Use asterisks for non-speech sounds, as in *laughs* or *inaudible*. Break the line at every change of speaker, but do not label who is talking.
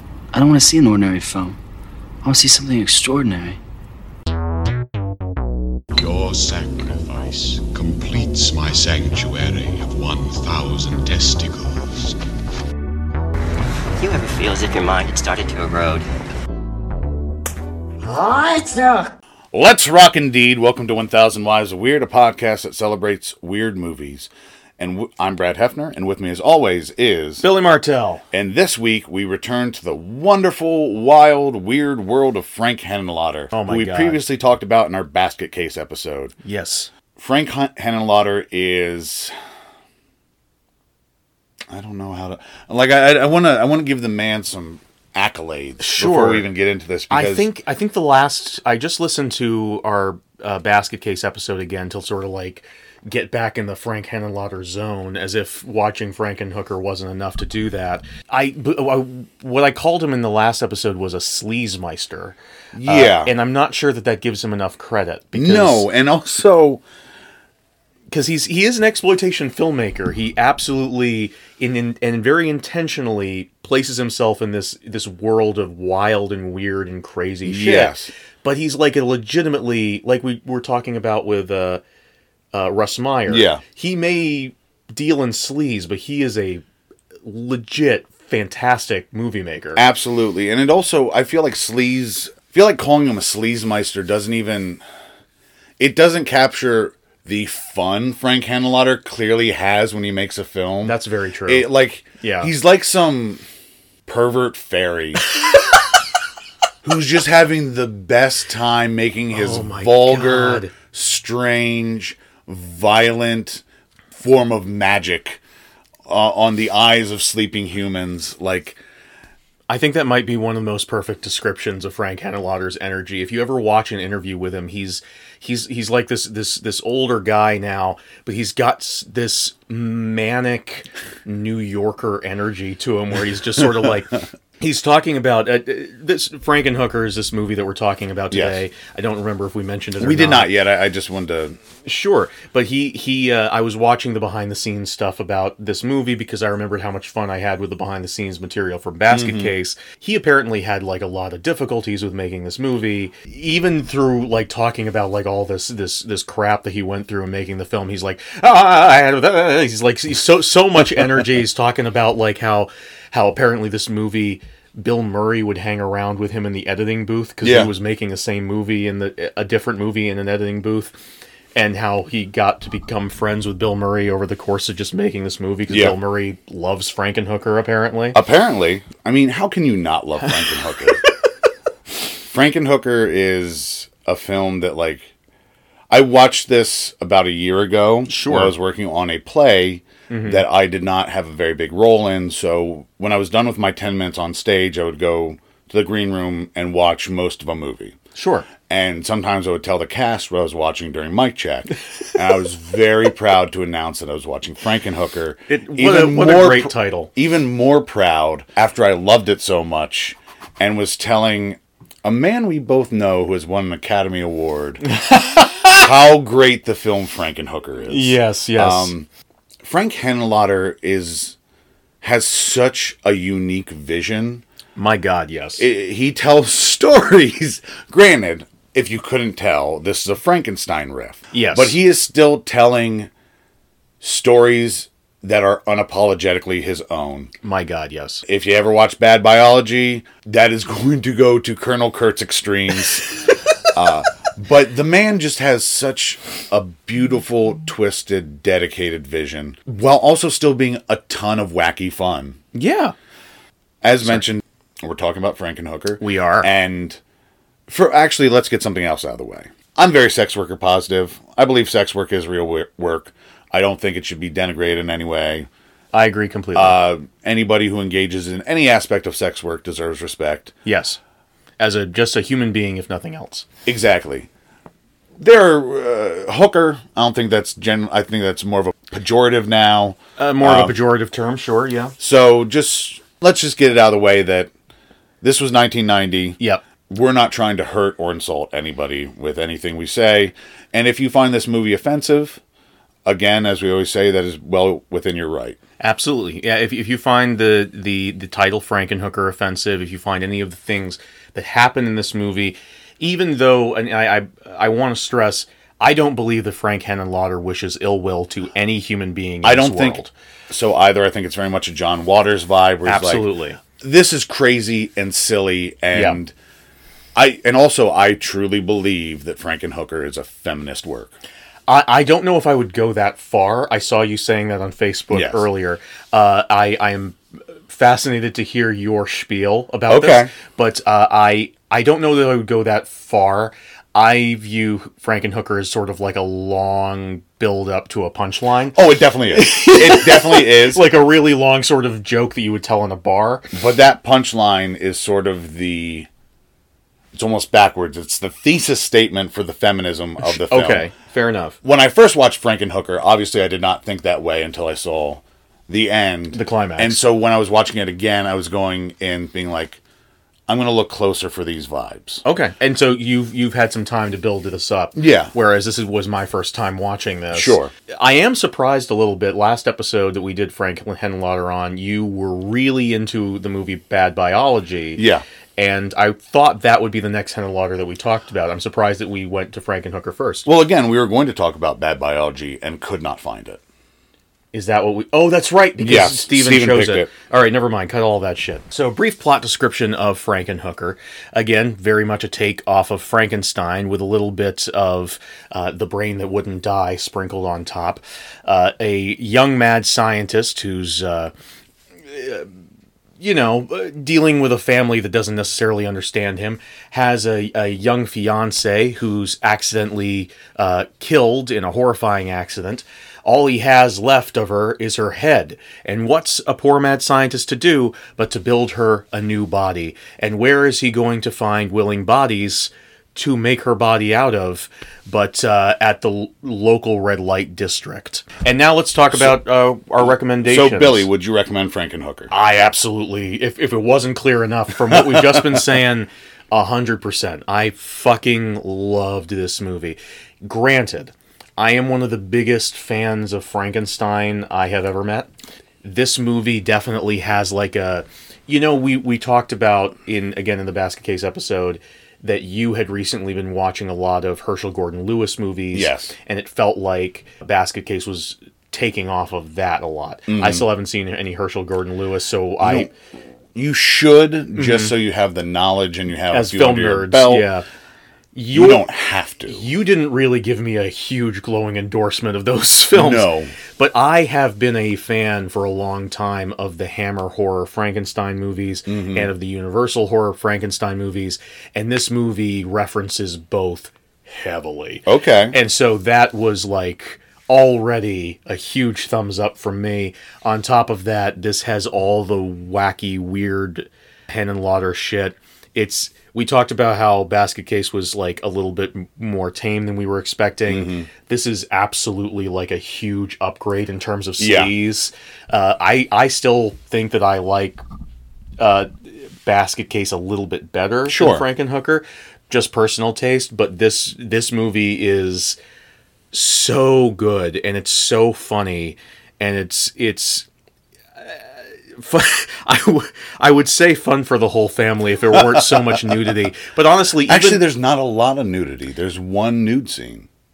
I don't want to see an ordinary film. I want to see something extraordinary.
Your sacrifice completes my sanctuary of 1,000 testicles.
You ever feel as if your mind had started to erode?
Let's rock indeed. Welcome to 1000 Wives of Weird, a podcast that celebrates weird movies. And w- I'm Brad Hefner, and with me as always is.
Billy Martell.
And this week we return to the wonderful, wild, weird world of Frank Henenlotter,
Oh my
who we
God.
previously talked about in our basket case episode.
Yes.
Frank Hen- Henenlotter is. I don't know how to like. I want to. I want to give the man some accolades before
Sure.
we even get into this.
I think I think the last I just listened to our uh, basket case episode again to sort of like get back in the Frank Henenlotter zone, as if watching Frankenhooker wasn't enough to do that. I what I called him in the last episode was a sleazemeister. Uh,
Yeah.
and I'm not sure that that gives him enough credit because
no, and also
because he's he is an exploitation filmmaker. He absolutely in, in and very intentionally places himself in this this world of wild and weird and crazy shit.
Yes.
But he's like a legitimately like we were talking about with uh, uh, Russ Meyer.
Yeah.
He may deal in sleaze, but he is a legit fantastic movie maker.
Absolutely, and it also I feel like sleaze. I feel like calling him a sleazemeister doesn't even. It doesn't capture the fun Frank Henenlotter clearly has when he makes a film.
That's very true.
It, like,
Yeah.
he's like some pervert fairy *laughs* who's just having the best time making his
Oh
vulgar,
God.
strange, violent form of magic uh, on the eyes of sleeping humans. Like,
I think that might be one of the most perfect descriptions of Frank Henenlotter's energy. If you ever watch an interview with him, he's he's he's like this this this older guy now, but he's got this manic New Yorker energy to him, where he's just sort of like. *laughs* He's talking about uh, this Frankenhooker is this movie that we're talking about
Yes.
today. I don't remember if we mentioned it. or
we did not yet. I, I just wanted to.
Sure, but he he uh, I was watching the behind the scenes stuff about this movie because I remembered how much fun I had with the behind the scenes material from Basket
Mm-hmm.
Case. He apparently had like a lot of difficulties with making this movie, even through like talking about like all this this this crap that he went through in making the film. He's like, ah, I had uh," he's like he's so so much energy. *laughs* He's talking about like how how apparently this movie. Bill Murray would hang around with him in the editing booth because
Yeah.
he was making the same movie in the a different movie in an editing booth and how he got to become friends with Bill Murray over the course of just making this movie because
Yeah.
Bill Murray loves Frankenhooker apparently.
Apparently, I mean, how can you not love *laughs* Frankenhooker? Frankenhooker is a film that, like, I watched this about a year ago.
Sure.
I was working on a play that I did not have a very big role in. So when I was done with my 10 minutes on stage, I would go to the green room and watch most of a movie.
Sure.
And sometimes I would tell the cast what I was watching during mic check. and I was very *laughs* proud to announce that I was watching Frankenhooker.
It- what a- what a great title.
Even more proud after I loved it so much and was telling a man we both know who has won an Academy Award *laughs* how great the film Frankenhooker is.
Yes, yes.
Um, Frank Henenlotter is has such a unique vision
My god, yes.
i- he tells *laughs* stories. Granted, if you couldn't tell, this is a Frankenstein riff.
Yes.
But he is still telling stories that are unapologetically his own.
My god, yes.
If you ever watch Bad Biology, that is *laughs* going to go to Colonel Kurtz extremes. *laughs* uh, but the man just has such a beautiful, twisted, dedicated vision, while also still being a ton of wacky fun.
Yeah.
As mentioned, we're talking about Frankenhooker.
We are.
And for actually, let's get something else out of the way. I'm very sex worker positive. I believe sex work is real work. I don't think it should be denigrated in any way.
I agree completely.
Uh, anybody who engages in any aspect of sex work deserves respect.
yes. As a just a human being if nothing else.
Exactly. There, uh, hooker. I don't think that's gen. I think that's more of a pejorative now.
Uh, more
Um,
of a pejorative term, sure, yeah.
So just let's just get it out of the way that this was 1990.
Yep.
We're not trying to hurt or insult anybody with anything we say. And if you find this movie offensive, again, as we always say, that is well within your right.
Absolutely. Yeah, if, if you find the, the, the title Frankenhooker offensive, if you find any of the things that happen in this movie, even though, and I, I, I want to stress, I don't believe that Frank Henenlotter wishes ill will to any human being in
I don't think
world.
so either. I think it's very much a John Waters vibe. He's like,
Absolutely.
this is crazy and silly and I and also I truly believe that Frankenhooker is a feminist work.
I, I don't know if I would go that far. I saw you saying that on Facebook
Yes.
earlier. Uh, I I am fascinated to hear your spiel about
Okay.
this, but uh, I I don't know that I would go that far. I view Frankenhooker as sort of like a long build up to a punchline.
Oh, it definitely is. *laughs* it definitely is.
Like a really long sort of joke that you would tell in a bar.
but that punchline is sort of the it's almost backwards. It's the thesis statement for the feminism of the film.
Okay, fair enough.
When I first watched Frankenhooker, obviously I did not think that way until I saw the end,
The climax.
And so when I was watching it again, I was going and being like, I'm going to look closer for these vibes.
Okay, and so you've you've had some time to build this up.
Yeah.
Whereas this is, was my first time watching this.
Sure.
I am surprised a little bit. Last episode that we did Frank Henenlotter on, you were really into the movie Bad Biology.
Yeah.
And I thought that would be the next Henenlotter that we talked about. I'm surprised that we went to Frankenhooker first.
Well, again, we were going to talk about bad biology and could not find it.
Is that what we? Oh, that's right. Because
Yes,
Steven,
Steven
chose it.
it.
All right, never mind. Cut all that shit. So, a brief plot description of Frankenhooker. Again, very much a take off of Frankenstein with a little bit of uh, the brain that wouldn't die sprinkled on top. Uh, a young mad scientist who's. Uh, you know, dealing with a family that doesn't necessarily understand him, has a, a young fiance who's accidentally uh, killed in a horrifying accident. All he has left of her is her head. And what's a poor mad scientist to do but to build her a new body? And where is he going to find willing bodies? to make her body out of, but uh, at the l- local red light district. And now let's talk about uh, our recommendations.
So, Billy, would you recommend Frankenhooker?
I absolutely, if, if it wasn't clear enough from what we've just been saying, a hundred percent. I fucking loved this movie. Granted, I am one of the biggest fans of Frankenstein I have ever met. This movie definitely has like a, you know, we we talked about in again in the basket case episode that you had recently been watching a lot of Herschell Gordon Lewis movies.
Yes.
and it felt like Basket Case was taking off of that a lot.
Mm-hmm.
I still haven't seen any Herschell Gordon Lewis, so I
You should, just so you have the knowledge and you have
Mm-hmm. as
a few
film nerds,
belt.
yeah.
You don't have to.
You didn't really give me a huge glowing endorsement of those *laughs* films.
No.
But I have been a fan for a long time of the Hammer horror Frankenstein movies
Mm-hmm.
and of the Universal horror Frankenstein movies, and this movie references both heavily.
Okay.
And so that was like already a huge thumbs up from me. On top of that, this has all the wacky, weird Henenlotter shit. It's we talked about how Basket Case was like a little bit more tame than we were expecting.
Mm-hmm.
This is absolutely like a huge upgrade in terms of
Yeah.
Uh, I I still think that I like uh, Basket Case a little bit better
Sure.
than Frankenhooker, just personal taste. But this this movie is so good and it's so funny and it's it's fun, *laughs* I, w- I would say fun for the whole family if there weren't so much nudity but honestly even
Actually, there's not a lot of nudity. There's one nude scene.